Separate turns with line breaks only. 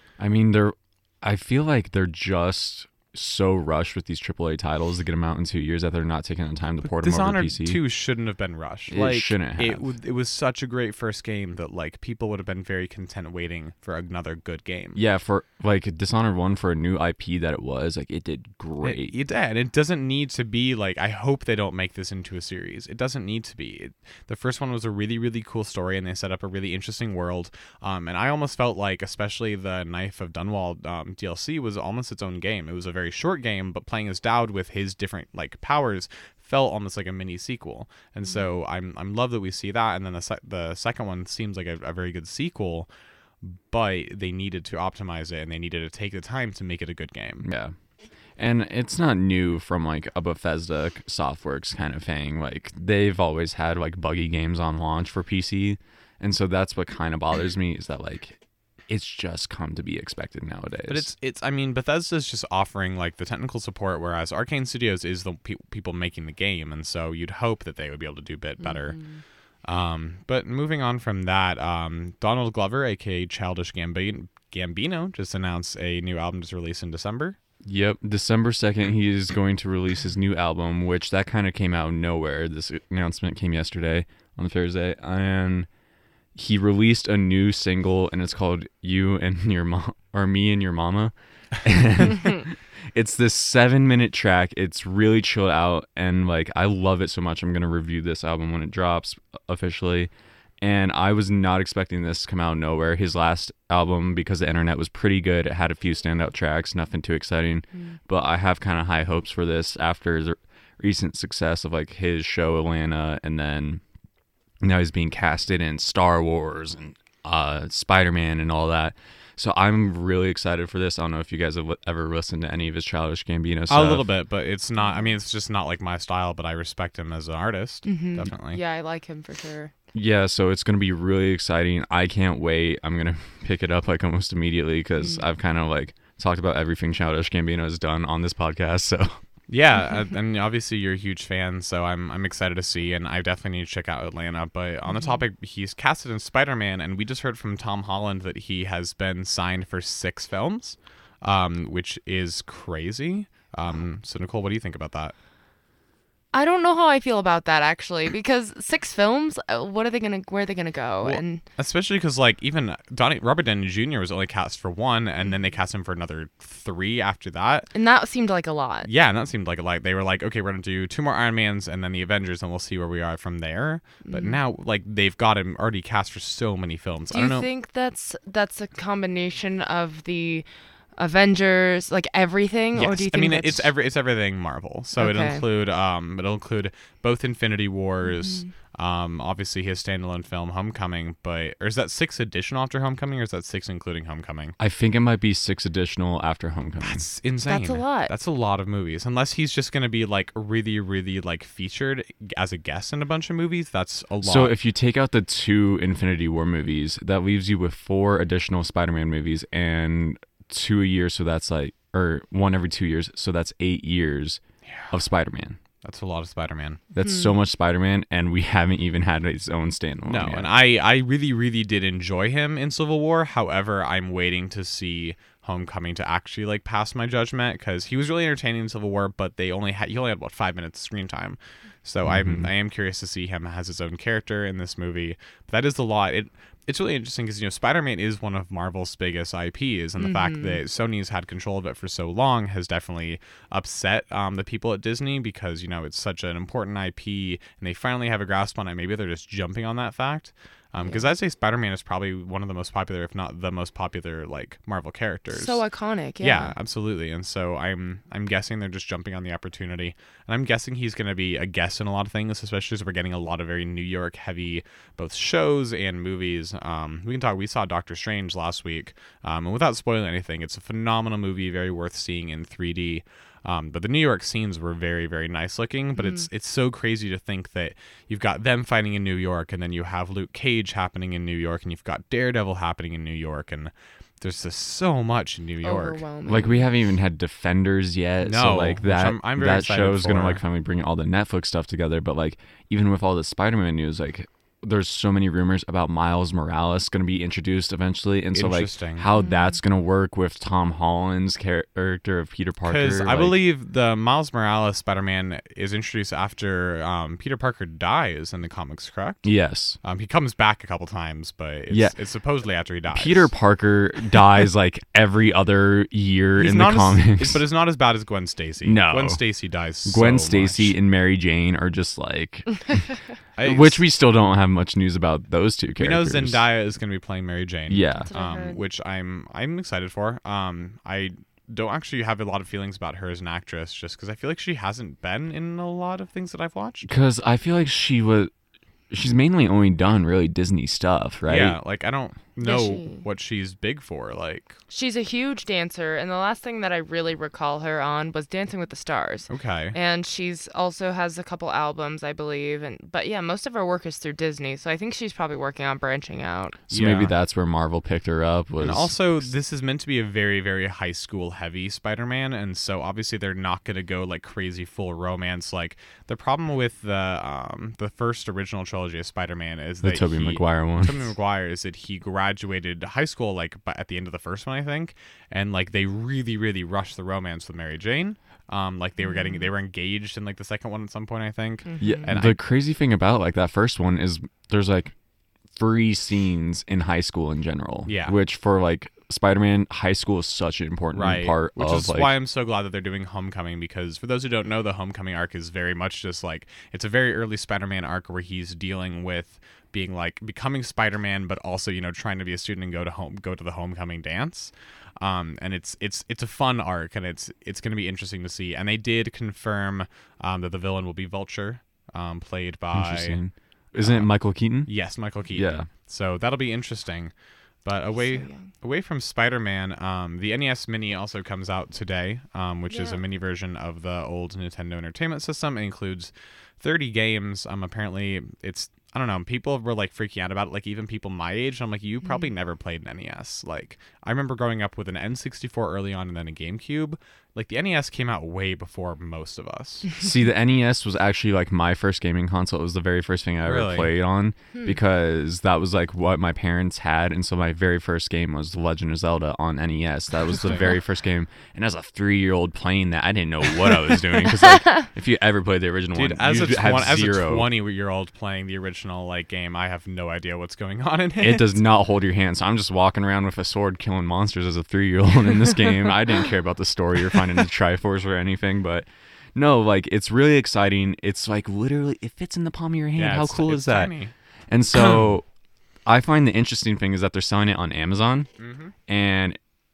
I mean, they're. I feel like they're just so rushed with these AAA titles to get them out in two years that they're not taking the time to port them over to PC.
2 shouldn't have been rushed.
It
like,
shouldn't
It,
have.
it was such a great first game that like people would have been very content waiting for another good game.
Yeah, for like Dishonored One for a new IP that it was, like it did great.
It, it did. It doesn't need to be like. I hope they don't make this into a series. It doesn't need to be. It, the first one was a really, really cool story, and they set up a really interesting world. Um, and I almost felt like, especially the Knife of Dunwall um, DLC was almost its own game. It was a very short game, but playing as Daud with his different like powers felt almost like a mini sequel. And so mm-hmm. I'm I'm love that we see that. And then the se- the second one seems like a, a very good sequel. but they needed to optimize it and they needed to take the time to make it a good game.
Yeah. And it's not new from like a Bethesda Softworks kind of thing. Like they've always had like buggy games on launch for PC. And so that's what kind of bothers me is that like it's just come to be expected nowadays.
But it's it's I mean Bethesda's just offering like the technical support, whereas Arcane Studios is the pe- people making the game, and so you'd hope that they would be able to do a bit better. Um, but moving on from that, um, Donald Glover, aka Childish Gambino, Gambino, just announced a new album to release in December.
Yep, December 2nd he is going to release his new album, which that kind of came out of nowhere. This announcement came yesterday on Thursday and he released a new single and it's called You and Your Mom or Me and Your Mama. And it's this 7-minute track. It's really chilled out and like I love it so much. I'm going to review this album when it drops officially and I was not expecting this to come out of nowhere. His last album, because the internet was pretty good, it had a few standout tracks, nothing too exciting. Mm. But I have kind of high hopes for this after his recent success of like his show Atlanta, and then now he's being casted in Star Wars and uh, Spider Man and all that. So I'm really excited for this. I don't know if you guys have ever listened to any of his Childish Gambino stuff.
A little bit, but it's not. I mean, it's just not like my style. But I respect him as an artist, definitely.
Yeah, I like him for sure.
Yeah, so it's going to be really exciting. I can't wait. I'm going to pick it up like almost immediately because I've kind of like talked about everything Childish Gambino has done on this podcast. So
Yeah, uh, and obviously you're a huge fan, so I'm I'm excited to see, and I definitely need to check out Atlanta. But on the topic, he's casted in Spider Man, and we just heard from Tom Holland that he has been signed for six films, um, which is crazy. Um, so Nicole, what do you think about that?
I don't know how I feel about that actually because six films. uh, What are they gonna? Where are they gonna go?
Well,
and
Especially because like even Donnie Robert Downey Jr. was only cast for one, and then they cast him for another three after that.
and that seemed like a lot.
Yeah, and that seemed like a like they were like, okay, we're gonna do two more Iron Mans and then the Avengers, and we'll see where we are from there. But now, like they've got him already cast for so many films.
Do
I
you
don't know.
I think that's that's a combination of the Avengers, like everything, or
Yes,
do you
I mean
that's...
it's every it's everything Marvel. So it'll include um it'll include both Infinity Wars,
Mm-hmm.
um obviously his standalone film Homecoming, but or is that six additional after Homecoming or is that six including Homecoming?
I think it might be six additional after Homecoming.
That's insane.
That's a lot.
That's a lot of movies. Unless he's just gonna be like really, really like featured as a guest in a bunch of movies, that's a lot.
So if you take out the two Infinity War movies, that leaves you with four additional Spider-Man movies and two a year. So that's like, or one every two years. So that's eight years of Spider-Man.
that's a lot of Spider-Man.
That's so hmm. much Spider-Man, and we haven't even had his own standalone.
No,
yet.
and I, I really, really did enjoy him in Civil War. However, I'm waiting to see Homecoming to actually like pass my judgment because he was really entertaining in Civil War, but they only had he only had about five minutes of screen time. So I'm mm-hmm. I am curious to see him as his own character in this movie. But that is a lot. It it's really interesting because you know Spider-Man is one of Marvel's biggest IPs, and the fact that Sony's had control of it for so long has definitely upset um, the people at Disney because you know it's such an important IP, and they finally have a grasp on it. Maybe they're just jumping on that fact. Because I'd say Spider-Man is probably one of the most popular, if not the most popular, like Marvel characters.
so iconic.
Yeah.
Yeah.
absolutely. And so I'm I'm guessing they're just jumping on the opportunity. And I'm guessing he's going to be a guest in a lot of things, especially as we're getting a lot of very New York heavy both shows and movies. Um, we can talk. We saw Doctor Strange last week, um, and without spoiling anything, it's a phenomenal movie, very worth seeing in 3D. Um, but the New York scenes were very, very nice looking. But it's it's so crazy to think that you've got them fighting in New York, and then you have Luke Cage happening in New York, and you've got Daredevil happening in New York, and there's just so much in New York.
Like we haven't even had Defenders yet. so
No,
like that
I'm- I'm very
that show is gonna like finally bring all the Netflix stuff together. But like even with all the Spider-Man news, like there's so many rumors about Miles Morales going to be introduced eventually, and so like
Interesting.
how that's going to work with Tom Holland's character of Peter Parker.
Because I
like-
believe the Miles Morales Spider-Man is introduced after um, Peter Parker dies in the comics, correct?
yes,
Um, he comes back a couple times, but it's,
Yeah.
it's supposedly after he dies.
Peter Parker dies like every other year
He's
in the
not as-
comics.
but it's not as bad as Gwen Stacy.
No.
Gwen Stacy dies.
Gwen
so
Stacy
much.
and Mary Jane are just like,
I-
which we still don't have much news about those two characters.
we know. Zendaya is going to be playing Mary Jane.
Yeah.
That's what I
um, which I'm I'm excited for. Um, I don't actually have a lot of feelings about her as an actress, just because I feel like she hasn't been in a lot of things that I've watched.
Because I feel like she was, she's mainly only done really Disney stuff, right?
Yeah, like I don't. Know
she-
what she's big for. Like,
She's a huge dancer, and the last thing that I really recall her on was Dancing with the Stars.
okay,
And she's also has a couple albums, I believe, and but yeah, most of her work is through Disney, so I think she's probably working on branching out.
So maybe that's where Marvel picked her up. Was
and also this is meant to be a very very high school heavy Spider-Man, and so obviously they're not gonna go like crazy full romance. Like the problem with the um the first original trilogy of Spider-Man is
the
that
Tobey Maguire one.
Tobey Maguire is that he graduated high school like bu- at the end of the first one, I think, and like they really, really rushed the romance with Mary Jane. Um, like they were getting they were engaged in like the second one at some point, I think.
Yeah,
And
the
I-
crazy thing about like that first one is there's like free scenes in high school in general.
Yeah.
Which for like Spider-Man, high school is such an important
Right,
part
which
of
is
like
why I'm so glad that they're doing Homecoming because for those who don't know, the Homecoming arc is very much just like it's a very early Spider-Man arc where he's dealing with being like becoming Spider-Man, but also you know trying to be a student and go to home go to the Homecoming dance. Um, and it's it's it's a fun arc and it's it's going to be interesting to see. And they did confirm um, that the villain will be Vulture, um, played by.
Isn't it Michael Keaton?
yes Michael Keaton.
Yeah.
So that'll be interesting. But away
So
away from Spider-Man, um, the NES Mini also comes out today, um, which is a mini version of the old Nintendo Entertainment System. It includes 30 games. Um, apparently, it's I don't know. People were like freaking out about it. Like even people my age. I'm like, you probably never played an NES. Like I remember growing up with an N64 early on, and then a GameCube. Like the NES came out way before most of us.
See, the NES was actually like my first gaming console. It was the very first thing I ever
Really?
played on hmm. because that was like what my parents had, and so my very first game was The Legend of Zelda on NES. That was the very first game, and as a three-year-old playing that, I didn't know what I was doing because like if you ever played the original
Dude,
one,
as a,
you have
twen- as a 20 year old playing the original like game, I have no idea what's going on in it.
it does not hold your hand. So I'm just walking around with a sword killing monsters as a three year old in this game. I didn't care about the story or finding the Triforce or anything, but no, like it's really exciting. It's like literally it fits in the palm of your hand.
Yeah,
How
it's-
cool
it's
is that?
tiny.
And so I find the interesting thing is that they're selling it on Amazon
Mm-hmm.
and